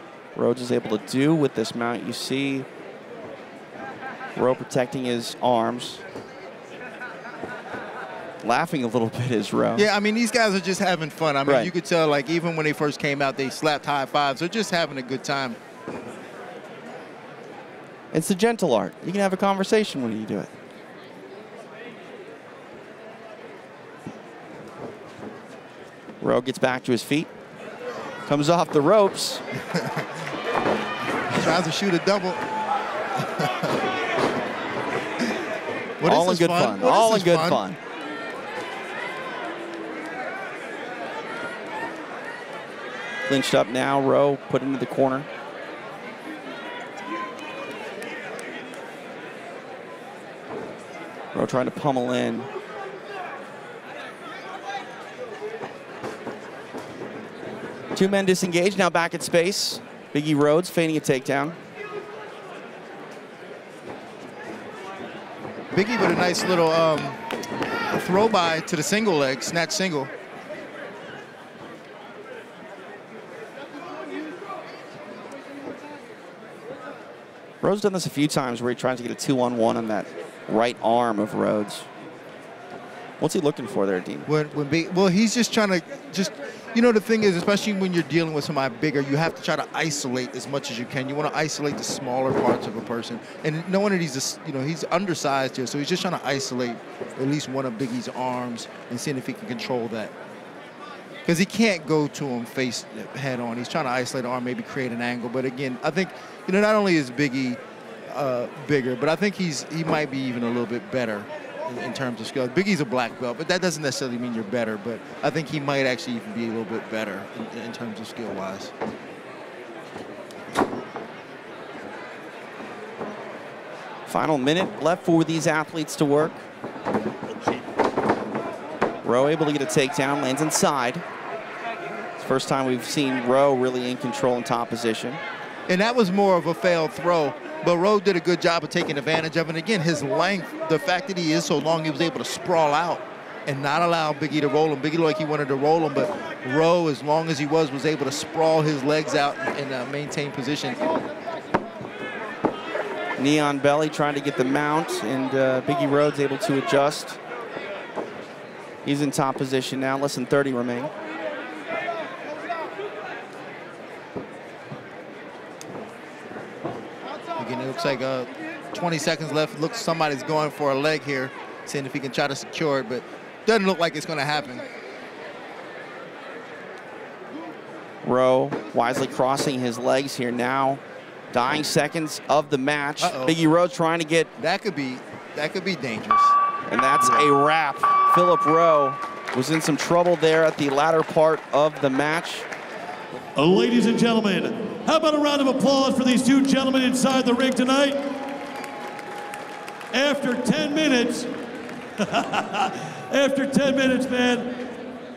Rhodes is able to do with this mount. You see Rowe protecting his arms laughing a little bit is Rowe. Yeah, I mean, these guys are just having fun. I mean, Right. you could tell, like, even when they first came out, they slapped high fives. They're just having a good time. It's the gentle art. You can have a conversation when you do it. Rowe gets back to his feet, comes off the ropes. Tries to shoot a double. What is all in good fun. Is All in good fun. Clinched up now, Rowe put into the corner. Rowe trying to pummel in. Two men disengaged, now back at space. Biggie Rhodes feigning a takedown. Biggie with a nice little um, throw by to the single leg, snatch single. Rhodes done this a few times where he tries to get a two-on-one on that right arm of Rhodes. What's he looking for there, Dean? When, when big, well, he's just trying to just, you know, the thing is, especially when you're dealing with somebody bigger, you have to try to isolate as much as you can. You want to isolate the smaller parts of a person, and knowing that he's, is, you know, he's undersized here, so he's just trying to isolate at least one of Biggie's arms and seeing if he can control that. Because he can't go to him face head on. He's trying to isolate the arm, maybe create an angle. But again, I think, you know, not only is Biggie uh, bigger, but I think he's he might be even a little bit better in, in terms of skill. Biggie's a black belt, but that doesn't necessarily mean you're better. But I think he might actually even be a little bit better in, in terms of skill wise. Final minute left for these athletes to work. Rowe able to get a takedown, lands inside. It's the first time we've seen Rowe really in control in top position. And that was more of a failed throw. But Rowe did a good job of taking advantage of it. And again, his length, the fact that he is so long, he was able to sprawl out and not allow Biggie to roll him. Biggie looked like he wanted to roll him, but Rowe, as long as he was, was able to sprawl his legs out and uh, maintain position. Neon Belly trying to get the mount, and uh, Biggie Rhodes able to adjust. He's in top position now, less than 30 remain. Again, it looks like uh, 20 seconds left. Looks somebody's going for a leg here, seeing if he can try to secure it, but doesn't look like it's going to happen. Rowe wisely crossing his legs here now. Dying seconds of the match. Uh -oh. Biggie Rowe trying to get... That could be, that could be dangerous. And that's yeah. a wrap. Philip Rowe was in some trouble there at the latter part of the match. Ladies and gentlemen, how about a round of applause for these two gentlemen inside the ring tonight? After 10 minutes, after 10 minutes, man,